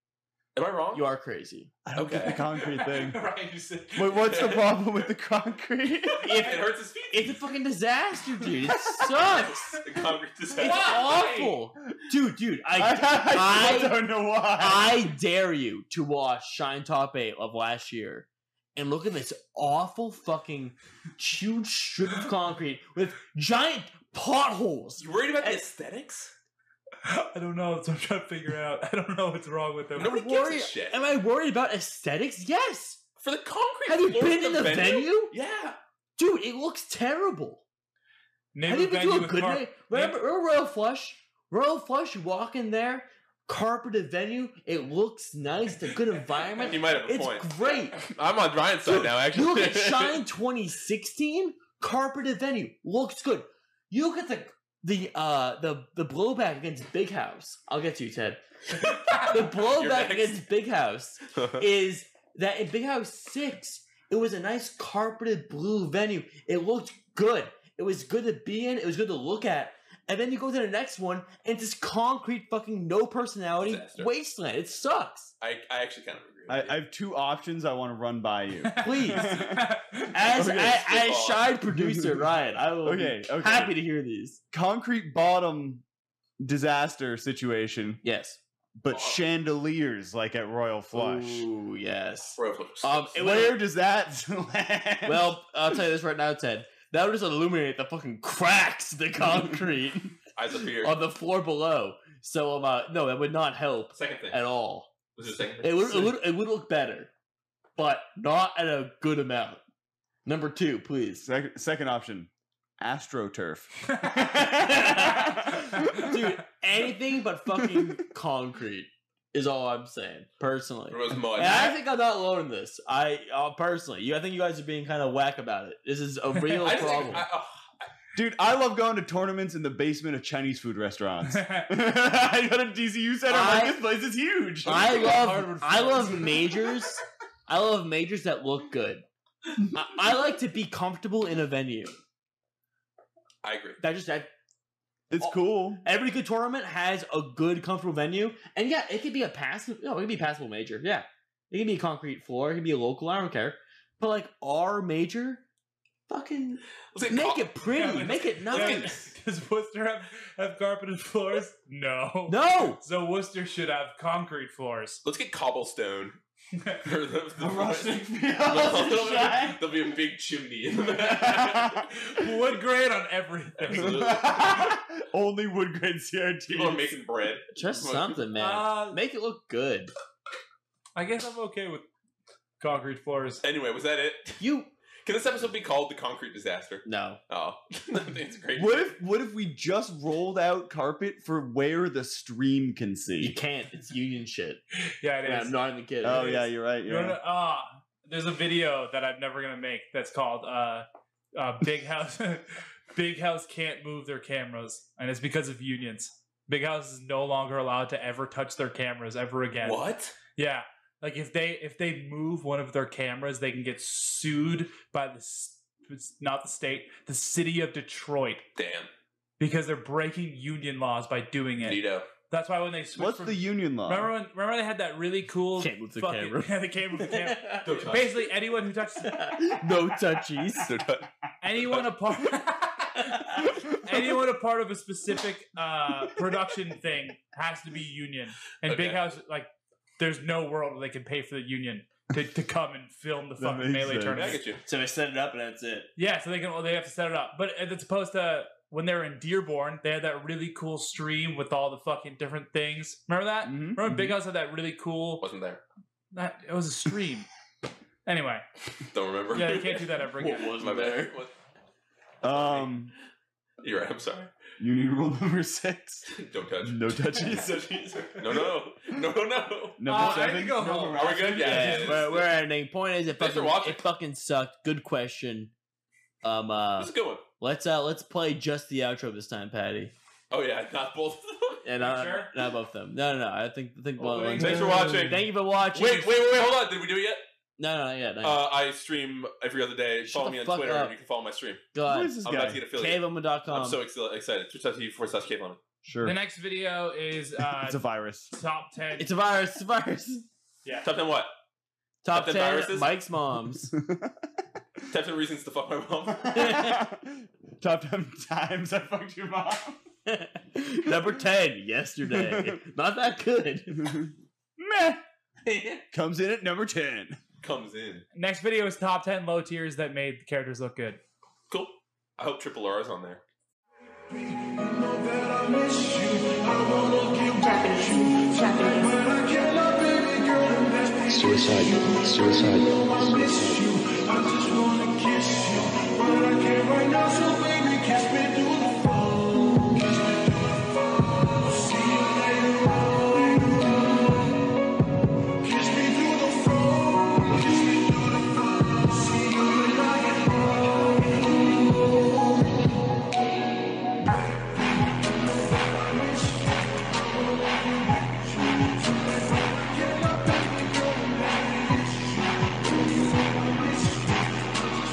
Am I wrong? you are crazy. I don't get Okay. the concrete thing. Ryan just said, Wait, what's the problem with the concrete? it hurts his feet. It's a fucking disaster, dude. It sucks. The concrete It's disaster. Why? awful, dude. Dude, I, I I I- don't know why. I dare you to watch Shine Top Eight of last year and look at this awful fucking huge strip of concrete with giant potholes. You worried about the aesthetics? I don't know. That's what I'm trying to figure out. I don't know what's wrong with them. Nobody gives a worried- shit. Am I worried about aesthetics? Yes. For the concrete. Have you floor been for in the venue? Yeah. Dude, it looks terrible. Name Have a you been venue to a with good car- night? Remember, remember Royal Flush? Royal Flush, you walk in there, carpeted venue, it looks nice, the good He environment. might have a It's point. great. I'm on Ryan's side Dude, now, actually. You look at Shine 2016, carpeted venue, looks good. You look at the the uh the the blowback against Big House. I'll get to you, Ted. The blowback next. against Big House is that in Big House 6, it was a nice carpeted blue venue. It looked good. It was good to be in, it was good to look at. And then you go to the next one, and it's just concrete, fucking no personality Disaster. wasteland. It sucks. I, I actually kind of agree. With I, you. I have two options I want to run by you. Please. As, Okay, as, skip as on. Shine producer Ryan, I will Okay, be okay. happy to hear these. Concrete bottom disaster situation, Yes. but Oh. chandeliers like at Royal Flush. Ooh, yes. Royal Flush. Um, it would- Where does that land? well, I'll tell you this right now, Ted. That would just illuminate the fucking cracks in the concrete. Eyes of Fear. on the floor below. So um, uh, no, that would not help second thing. at all. Was it second thing? uh, It would, it would it would look better, but not at a good amount. Number two, please, Sec- second option, astroturf. dude. Anything but fucking concrete is all I'm saying personally. It was mud. And I think I'm not alone in this. I uh, personally, you, I think you guys are being kind of whack about it. This is a real I just think- problem. I- oh, Dude, I love going to tournaments in the basement of Chinese food restaurants. I got a DCU center. I'm I- like, this place is huge. I Think love about hardwood I floors. love majors. I love majors that look good. I, I like to be comfortable in a venue. I agree. That just that it's cool. every good tournament has a good comfortable venue, and yeah, it could be a passive. No, it could be a passable major. Yeah, it can be a concrete floor. It can be a local. I don't care. But like our major, fucking Was it make con- it pretty, but- make it nice. Does Worcester have, have carpeted floors? No. No, So Worcester should have concrete floors. Let's get cobblestone. Or the- the- There'll be- Shine. There'll be a big chimney in the back. Wood grade on everything. Only wood grade CRT. People are making bread. just something, man. Uh, Make it look good. I guess I'm okay with concrete floors. Anyway, was that it? You Can this episode be called the concrete disaster? no. Oh, I think it's a great. What if what if we just rolled out carpet for where the stream can You see? can't. It's union shit. Yeah, Uh, it is. Yeah, I'm not even kidding. Oh yeah, you're right. You You're wanna- right. ah, there's a video that I'm never gonna make that's called uh, uh, "Big House." Big House can't move their cameras, and it's because of unions. Big House is no longer allowed to ever touch their cameras ever again. What? Yeah, like if they if they move one of their cameras, they can get sued by the s- it's not the state, the city of Detroit, Damn. because they're breaking union laws by doing it. Nito. That's why when they switch What's from, the union law? remember when remember they had that really cool Can't move the fucking- camera. yeah, they can't move the camera. Don't touch. Basically, anyone who touches no touchies. anyone a part anyone a part of a specific uh, production thing has to be union. And Big Okay. House, like, there's no world where they can pay for the union to, to come and film the That fucking makes melee sense. I tournament. get you. so they set it up and that's it. Yeah, so they can well, they have to set it up. But it's opposed to when they were in Dearborn, they had that really cool stream with all the fucking different things. Remember that? Mhm, Remember Big House had that really cool. Wasn't there. That, it was a stream. anyway, Don't remember. yeah, you can't do that ever again. was My bad. What? mhm. Mm-hmm. Um, You're right. I'm sorry. You need rule number six. Don't touch. No touches. No, no, no, no, no. number Oh, I need seven. to go no home. Are we good? Yeah. Yeah, this- we're, we're ending. Point is, it Thanks for fucking, watching. it fucking sucked. Good question. Um, This uh, is a good one. let's uh, let's play just the outro this time, Patty, Oh yeah, not both. and You uh, sure? not both them. No, no, no. I think I think both. Thanks for watching. Thank you for watching. wait, wait, wait, wait. Hold on. Did we do it yet? No, no, not yet. Not yet. Uh, I stream every other day. Shut follow the me on fuck Twitter, up. and you can follow my stream. Go Who ahead. is this I'm about to guy? get affiliated. CaveOma.com. I'm so ex- excited. Twitch.tv forward slash Cave Omen. Sure. The next video is uh, it's a virus. top ten. it's a virus. It's a virus. yeah. Top 10 what? Top Top, 10 ten viruses? Mike's moms. Top 10 reasons to fuck my mom. Top ten times I fucked your mom. Number ten. Yesterday. Not that good. Meh. Comes in at number ten. Comes in. Next video is top ten low tiers that made the characters look good. Cool. I hope Triple R is on there. Japanese, Japanese. Suicide. Suicide. Suicide. I just wanna kiss you, but I can't right now, so baby, kiss me, do